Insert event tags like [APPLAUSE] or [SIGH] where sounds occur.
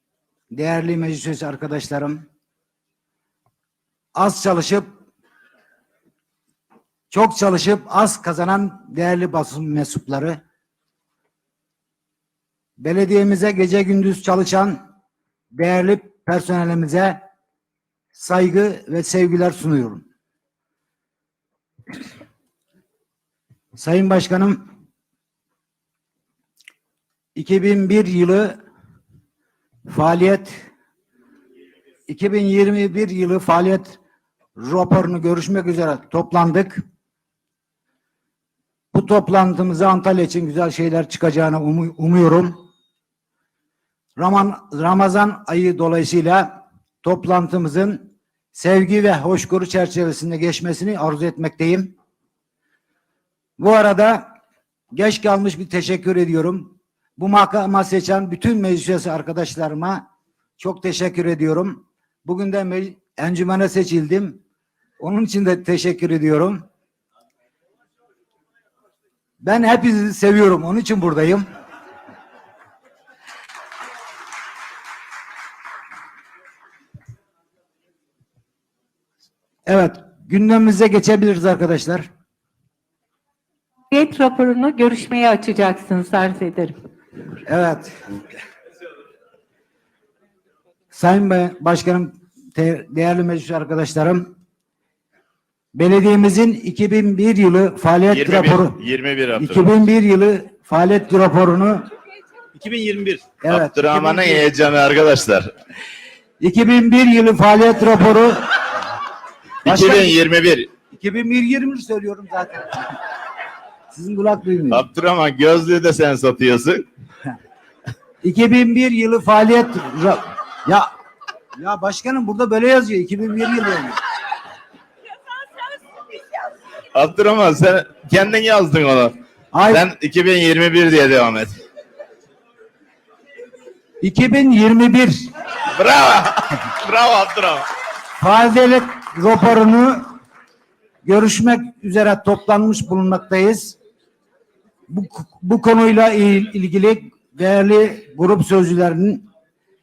değerli meclis üyesi arkadaşlarım, az çalışıp çok çalışıp az kazanan değerli basın mensupları, belediyemize gece gündüz çalışan değerli personelimize saygı ve sevgiler sunuyorum. Sayın Başkanım, 2001 yılı faaliyet 2021 yılı faaliyet raporunu görüşmek üzere toplandık. Bu toplantımıza Antalya için güzel şeyler çıkacağını umu- umuyorum. Raman, Ramazan ayı dolayısıyla toplantımızın sevgi ve hoşgörü çerçevesinde geçmesini arzu etmekteyim. Bu arada geç kalmış bir teşekkür ediyorum. Bu makama seçen bütün meclis üyesi arkadaşlarıma çok teşekkür ediyorum. Bugün de me- encümene seçildim. Onun için de teşekkür ediyorum. Ben hepinizi seviyorum. Onun için buradayım. Evet, gündemimize geçebiliriz arkadaşlar. Faaliyet raporunu görüşmeye açacaksınız arz ederim. Evet. Sayın Başkanım, değerli meclis arkadaşlarım, belediyemizin 2001 yılı faaliyet 21, raporu, 21 Abdurrahman. 2001 yılı faaliyet raporunu 2021. evet, Abdurrahman'ın 2001 heyecanı arkadaşlar. 2001 yılı faaliyet raporu [LAUGHS] Başkan, 2021. 2001 20 söylüyorum zaten. Sizin kulak duymuyor. Abdurrahman gözlüğü de sen satıyorsun. [LAUGHS] 2001 yılı faaliyet ya ya başkanım burada böyle yazıyor 2001 yılı. Abdurrahman sen kendin yazdın onu. Hayır. Sen 2021 diye devam et. 2021 Bravo. Bravo Abdurrahman. faaliyet raporunu görüşmek üzere toplanmış bulunmaktayız. Bu, bu konuyla il- ilgili değerli grup sözcülerinin